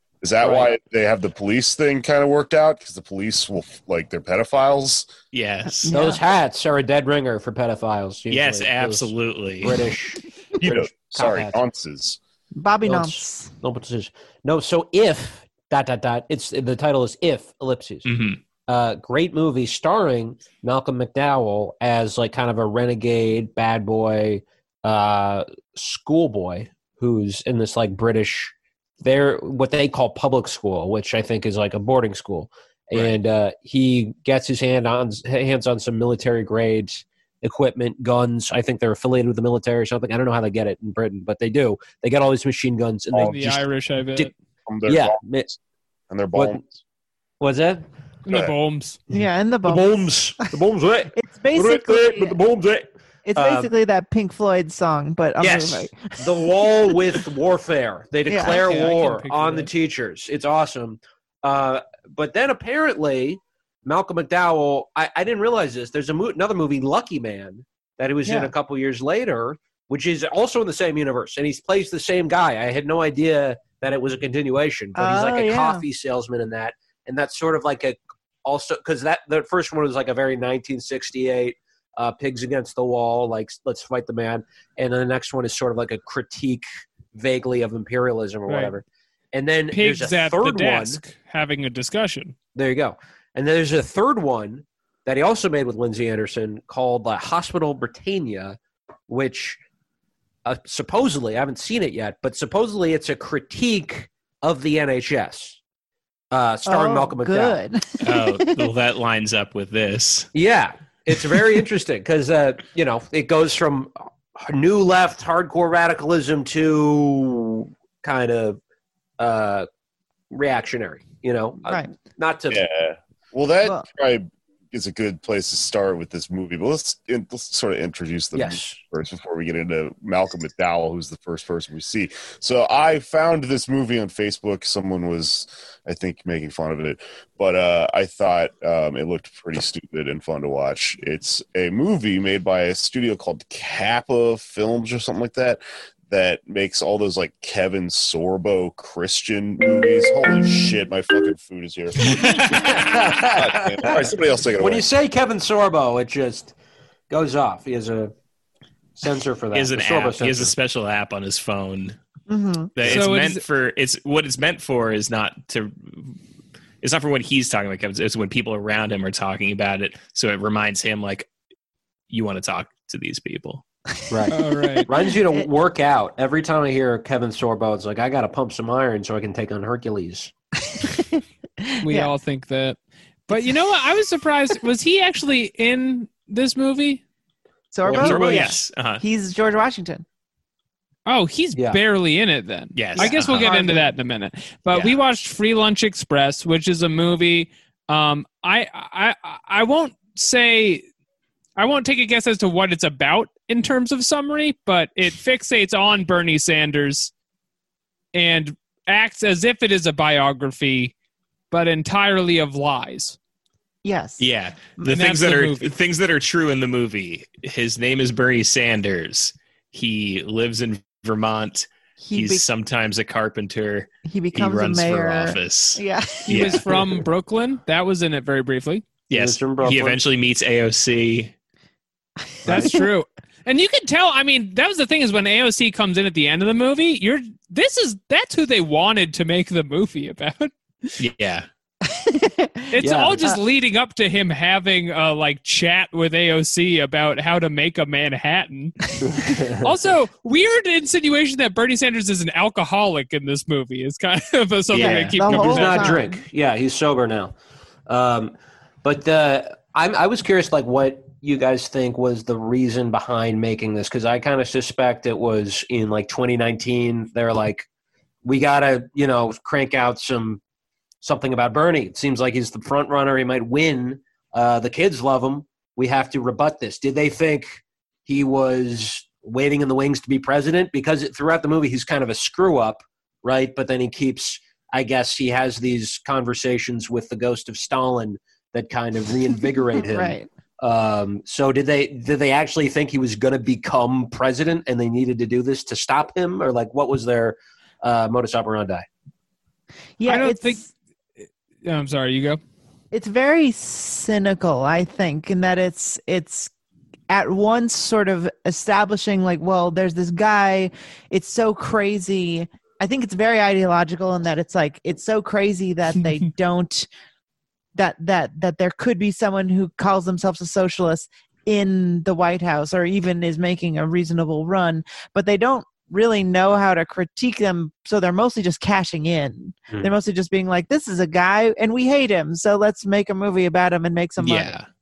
Is that why Right. they have the police thing kind of worked out? Because the police will like they're pedophiles. Yes. No. Those hats are a dead ringer for pedophiles. usually. Yes, Those absolutely. British. Pedo. British Sorry, cop hats. nonsense. Bobby Well, Nance. No, but this is- no. So if dot dot dot. It's the title is if ellipses. Mhm. uh, great movie starring Malcolm McDowell as like kind of a renegade bad boy uh, schoolboy who's in this like British they're what they call public school, which I think is like a boarding school, Right. and uh, he gets his hand on hands on some military grade equipment, guns. I think they're affiliated with the military or something. I don't know how they get it in Britain, but they do. They get all these machine guns and Oh, they the just Irish, I bet. dick- From their yeah. bomb- mi- and their What- bombs. What's that? And the bombs. Yeah, and the bombs. The bombs. Right. It's basically bombs. Right. it's um, basically that Pink Floyd song, but a Yes. movie. the wall with warfare. They Yeah. declare Yeah, I can war picture on the that. teachers. It's awesome. Uh, but then apparently, Malcolm McDowell, I, I didn't realize this. There's a mo- another movie, Lucky Man, that he was in Yeah. a couple years later, which is also in the same universe. And he plays the same guy. I had no idea that it was a continuation, but he's Oh, like a yeah. coffee salesman in that. And that's sort of like a also because that the first one was like a very 1968 uh, pigs against the wall like let's fight the man and then the next one is sort of like a critique vaguely of imperialism or Right. whatever And then Pigs there's a at the third one. desk having a discussion. There you go. And there's a third one that he also made with Lindsay Anderson called uh, Hospital Britannia, which uh, supposedly, I haven't seen it yet, but supposedly it's a critique of the NHS, uh, starring oh, Malcolm McDowell. good. Oh, well, that lines up with this. Yeah, it's very interesting because, uh, you know, it goes from new left hardcore radicalism to kind of uh, reactionary, you know? Uh, right. not to. Yeah. Well, that Well- tribe is a good place to start with this movie, but let's let's sort of introduce them Yes. first before we get into Malcolm McDowell, who's the first person we see. So I found this movie on Facebook. Someone was, I think, making fun of it, but uh, I thought um, it looked pretty stupid and fun to watch. It's a movie made by a studio called Kappa Films or something like that. That makes all those like Kevin Sorbo Christian movies. Holy shit, my fucking food is here. God damn it. All right, somebody else take it when away. you say Kevin Sorbo, it just goes off. He has a sensor for that. He has an a Sorbo app. He has sensor. a special app on his phone. hmm That So it it's meant is- for. It's what it's meant for is not to. It's not for when he's talking about Kevin. It's when people around him are talking about it. So it reminds him like, you want to talk to these people. right. All right. Reminds you to It- work out. Every time I hear Kevin Sorbo, it's like I got to pump some iron so I can take on Hercules. We yeah. all think that. But you know what? I was surprised. Was he actually in this movie? Sorbo? Sorbo, Oh, Yeah. yes. Uh-huh. He's George Washington. Oh, he's Yeah. barely in it then. Yes. I guess we'll get Uh-huh. into that in a minute. But Yeah. we watched Free Lunch Express, which is a movie. Um, I I I- I won't say, I won't take a guess as to what it's about in terms of summary, but it fixates on Bernie Sanders and acts as if it is a biography, but entirely of lies. Yes. Yeah, the And that's things that the are movie. things that are true in the movie. His name is Bernie Sanders. He lives in Vermont. He He's be- sometimes a carpenter. he He becomes runs a mayor. for office. Yeah. He Yeah. was from Brooklyn. That was in it very briefly. Yes, from he Brooklyn. eventually meets AOC. That's true. And you can tell, I mean, that was the thing is when AOC comes in at the end of the movie, you're this is that's who they wanted to make the movie about. Yeah, It's Yeah. all Uh, just leading up to him having a like chat with AOC about how to make a Manhattan. Also, weird insinuation that Bernie Sanders is an alcoholic in this movie is kind of something Yeah. they keep The coming whole does back. not time. drink. Yeah, he's sober now. Um, but the I'm, I was curious, like, what you guys think was the reason behind making this? Because I kind of suspect it was in like 2019. They're like, we gotta, you know, crank out some something about Bernie. It seems like he's the front runner. He might win. Uh, the kids love him. We have to rebut this. Did they think he was waiting in the wings to be president? Because it, throughout the movie, he's kind of a screw up, right? But then he keeps I guess he has these conversations with the ghost of Stalin that kind of reinvigorate him. right. Um, so did they did they actually think he was going to become president and they needed to do this to stop him or like what was their uh, modus operandi? Yeah. I don't it's, think- I'm sorry, you go. it's very cynical, I think, in that it's it's at once sort of establishing like, well, there's this guy, it's so crazy. I think it's very ideological in that it's like it's so crazy that they don't that that that there could be someone who calls themselves a socialist in the White House or even is making a reasonable run, but they don't really know how to critique them, so they're mostly just cashing in. Hmm. They're mostly just being like, "This is a guy, and we hate him, so let's make a movie about him and make some money." yeah.